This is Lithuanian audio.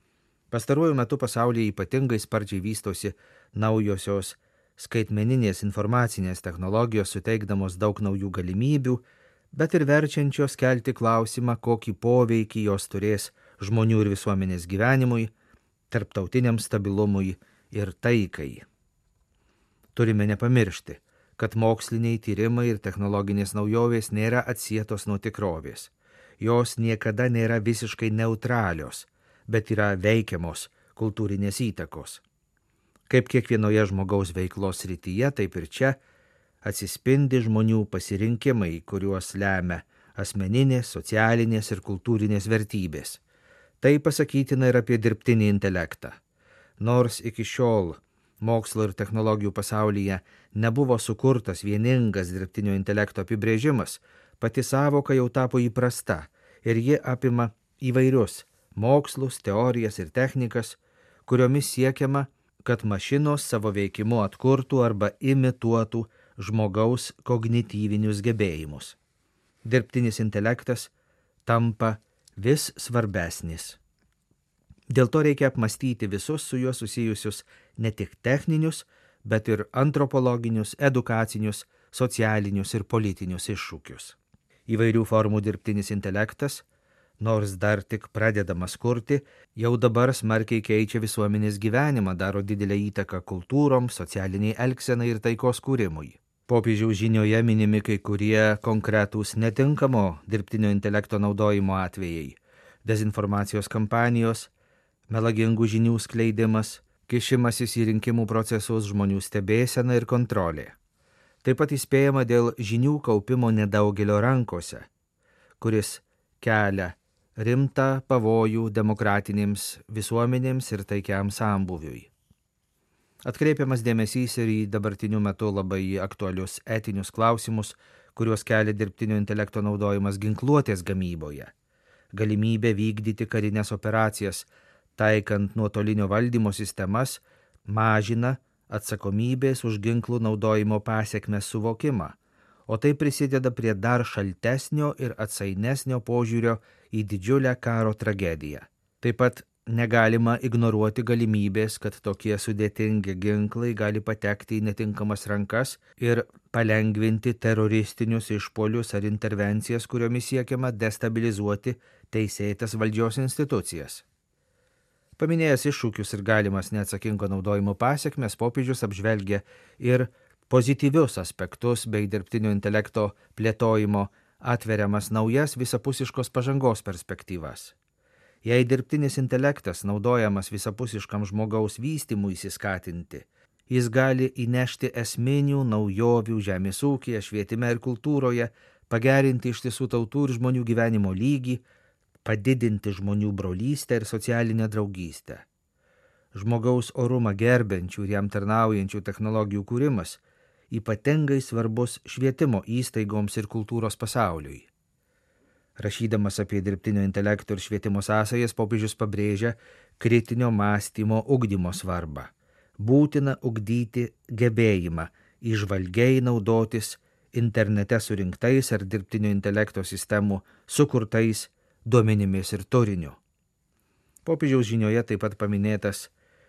Pastaruoju metu pasaulyje ypatingai sparčiai vystosi naujosios skaitmeninės informacinės technologijos suteikdamos daug naujų galimybių bet ir verčiančios kelti klausimą, kokį poveikį jos turės žmonių ir visuomenės gyvenimui, tarptautiniam stabilumui ir taikai. Turime nepamiršti, kad moksliniai tyrimai ir technologinės naujovės nėra atsietos nuo tikrovės. Jos niekada nėra visiškai neutralios, bet yra veikiamos kultūrinės įtakos. Kaip kiekvienoje žmogaus veiklos rytyje, taip ir čia atsispindi žmonių pasirinkimai, kuriuos lemia asmeninės, socialinės ir kultūrinės vertybės. Tai pasakytina ir apie dirbtinį intelektą. Nors iki šiol mokslo ir technologijų pasaulyje nebuvo sukurtas vieningas dirbtinio intelekto apibrėžimas, pati savoka jau tapo įprasta ir ji apima įvairius mokslus, teorijas ir technikas, kuriomis siekiama, kad mašinos savo veikimu atkurtų arba imituotų žmogaus kognityvinius gebėjimus. Dirbtinis intelektas tampa vis svarbesnis. Dėl to reikia apmastyti visus su juo susijusius ne tik techninius, bet ir antropologinius, edukacinius, socialinius ir politinius iššūkius. Įvairių formų dirbtinis intelektas, nors dar tik pradedamas kurti, jau dabar smarkiai keičia visuomenės gyvenimą, daro didelę įtaką kultūrom, socialiniai elgsenai ir taikos kūrimui. Popiežiaus žinioje minimi kai kurie konkretūs netinkamo dirbtinio intelekto naudojimo atvejai - dezinformacijos kampanijos, melagingų žinių skleidimas, kišimasis į rinkimų procesus, žmonių stebėsena ir kontrolė. Taip pat įspėjama dėl žinių kaupimo nedaugelio rankose, kuris kelia rimtą pavojų demokratinėms visuomenėms ir taikiam sambuviui. Atkreipiamas dėmesys ir į dabartiniu metu labai aktualius etinius klausimus, kuriuos kelia dirbtinio intelekto naudojimas ginkluotės gamyboje. Galimybė vykdyti karinės operacijas, taikant nuotolinio valdymo sistemas, mažina atsakomybės už ginklų naudojimo pasiekmes suvokimą, o tai prisideda prie dar šaltesnio ir atsainesnio požiūrio į didžiulę karo tragediją. Taip pat negalima ignoruoti galimybės, kad tokie sudėtingi ginklai gali patekti į netinkamas rankas ir palengvinti teroristinius išpolius ar intervencijas, kuriomis siekiama destabilizuoti teisėtas valdžios institucijas. Paminėjęs iššūkius ir galimas neatsakingo naudojimo pasiekmes, popiežius apžvelgia ir pozityvius aspektus bei dirbtinio intelekto plėtojimo atveriamas naujas visapusiškos pažangos perspektyvas. Jei dirbtinis intelektas naudojamas visapusiškam žmogaus vystimui įsiskatinti, jis gali įnešti esminių naujovių žemės ūkėje, švietime ir kultūroje, pagerinti iš tiesų tautų ir žmonių gyvenimo lygį, padidinti žmonių brolystę ir socialinę draugystę. Žmogaus orumą gerbiančių ir jam tarnaujančių technologijų kūrimas ypatingai svarbus švietimo įstaigoms ir kultūros pasauliui. Rašydamas apie dirbtinio intelekto ir švietimo sąsajas, popiežius pabrėžia kritinio mąstymo ugdymo svarbą. Būtina ugdyti gebėjimą išvalgiai naudotis internete surinktais ar dirbtinio intelekto sistemų sukurtais duomenimis ir turiniu. Popiežiaus žinioje taip pat paminėtas